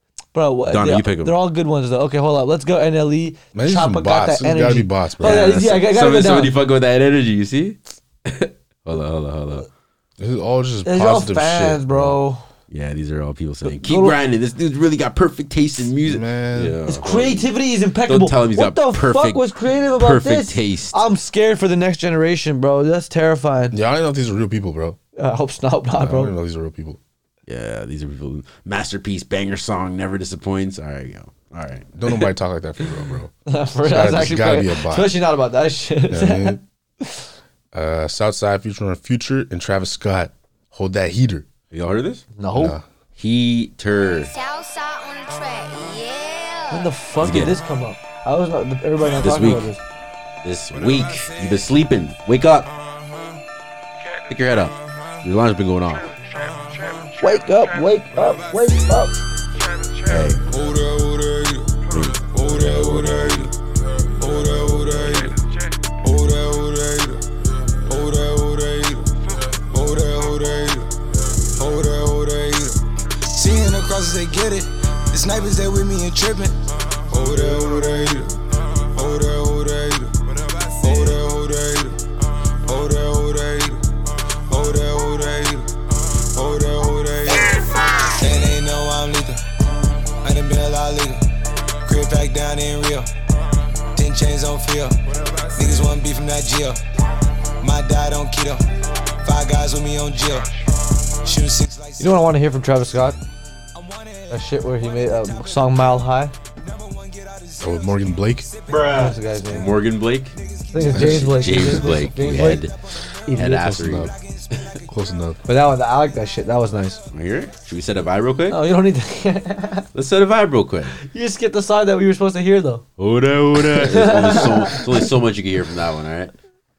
Bro, what, Donna, they- you pick 'em. They're all good ones though. Okay, hold up. Let's go. NLE. Man, these are some Choppa got bots. There's that energy. gotta be bots, bro. Oh, yeah, yeah, I gotta somebody, go somebody down. fuck with that energy. You see? hold up, hold up, hold up. This is all just It's all positive fans, shit, bro. Yeah, these are all people saying, Go "Keep to- grinding." This dude's really got perfect taste in music. Man. Yeah. His creativity is impeccable. Don't tell him he's what got the fuck perfect- was creative about perfect this? taste. I'm scared for the next generation, bro. That's terrifying. Uh, Yeah, I don't even know if these are real people, bro. I hope not, I not, don't even bro. know if these are real people. Yeah, these are people. Masterpiece, banger song, never disappoints. All right, yo. All right. Don't nobody talk like that for real, bro. For gotta- real, that's it's actually gotta pretty- be a bot. Especially not about that shit. You know what I mean? Uh, Southside Future on Future and Travis Scott. Hold that heater. Y'all heard of this? no. Nah. Heater. Southside on the track, yeah. When the fuck Again. did this come up? I was not. Everybody not This talking week. about this. This week, you've been sleeping. Wake up. Pick your head up. Your alarm's been going off. Wake up! Wake up! Wake up! Hey, Seeing the crosses, they get it. The snipers that with me and tripping. Hold that, hold that, hold that, hold that, hold that, hold that, hold that, hold that, hold that, hold that, hold that, hold that, hold that. And they know I'm lethal. I done been a lot legal. Crib back down in real. Ten chains on feel. Niggas want beef from that jail. My dad on keto. Five guys with me on jail. Shooting six like You know what I want to hear from Travis Scott? That shit where he made a song Mile High. Oh, with Morgan Blake. What's the guy's name? Morgan Blake. I think it's James Blake. James Blake. James James Blake. Head, Idiot. head ass. Close read. enough. Close enough. But that one, I like that shit. That was nice. Wanna hear it? Should we set a vibe real quick? No, you don't need to. Let's set a vibe real quick. you just get the song that we were supposed to hear though. Oda, Oda. There's only so, there's only so much you can hear from that one, all right?